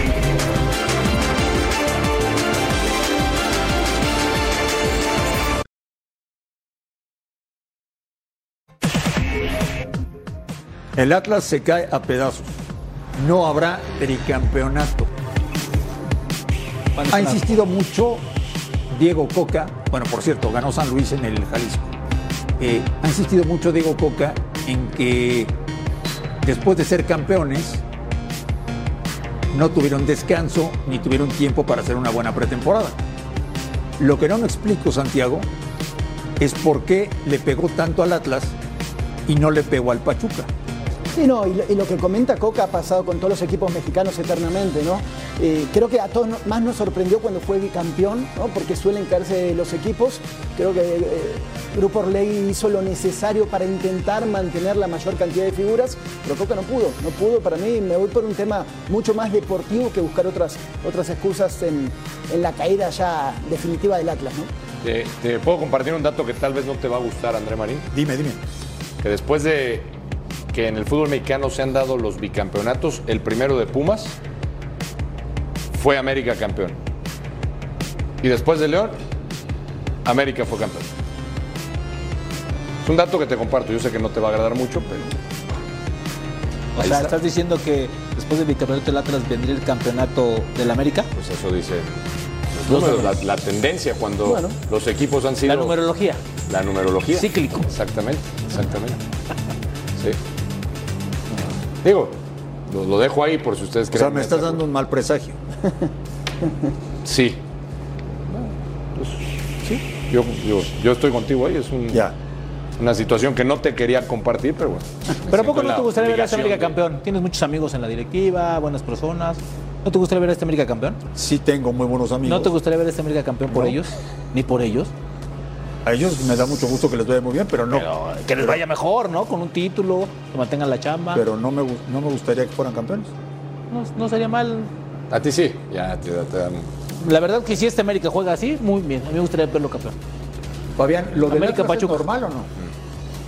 El Atlas se cae a pedazos. No habrá tricampeonato. Ah, Ha insistido mucho Diego Coca, bueno, por cierto, ganó San Luis en el Jalisco. Eh, ha insistido mucho Diego Coca en que después de ser campeones, no tuvieron descanso ni tuvieron tiempo para hacer una buena pretemporada. Lo que no me explico, Santiago, es por qué le pegó tanto al Atlas y no le pegó al Pachuca. Sí, no, y lo, y lo que comenta Coca ha pasado con todos los equipos mexicanos eternamente, ¿no? Eh, creo que a todos no- más nos sorprendió cuando fue bicampeón, ¿no? Porque suelen caerse los equipos. Creo que eh, Grupo Orlegui hizo lo necesario para intentar mantener la mayor cantidad de figuras, pero Coca no pudo, no pudo. Para mí me voy por un tema mucho más deportivo que buscar otras, otras excusas en, en la caída ya definitiva del Atlas, ¿no? Te, te puedo compartir un dato que tal vez no te va a gustar, André Marín. Dime, dime. Que después de que en el fútbol mexicano se han dado los bicampeonatos, el primero de Pumas fue América campeón. Y después de León, América fue campeón. Es un dato que te comparto. Yo sé que no te va a agradar mucho, pero O sea, ¿estás diciendo que después del bicampeonato del Atlas vendría el campeonato del América? pues eso dice los Los números, la, números. la tendencia cuando Bueno. los equipos han sido. La numerología. La numerología. Cíclico. Exactamente, exactamente. Sí. Digo, lo, lo dejo ahí por si ustedes O quieren. sea, me estás dando un mal presagio. Sí. pues, Yo, yo, yo estoy contigo ahí, es un- una situación que no te quería compartir, pero bueno. ¿Pero a poco no la te gustaría ver a esta obligación América de- campeón? Tienes muchos amigos en la directiva, buenas personas. ¿No te gustaría ver a esta América campeón? Sí tengo muy buenos amigos. ¿No te gustaría ver a esta América campeón por No. ellos? ¿Ni por ellos? A ellos me da mucho gusto que les vaya muy bien, pero no. Que les vaya mejor, ¿no? Con un título, que mantengan la chamba. Pero no me, gu- no me gustaría que fueran campeones. No, no sería mal. A ti sí, ya te, te dan. La verdad que si esta América juega así, muy bien. A mí me gustaría verlo campeón. Fabián, lo del Atlas es normal o no?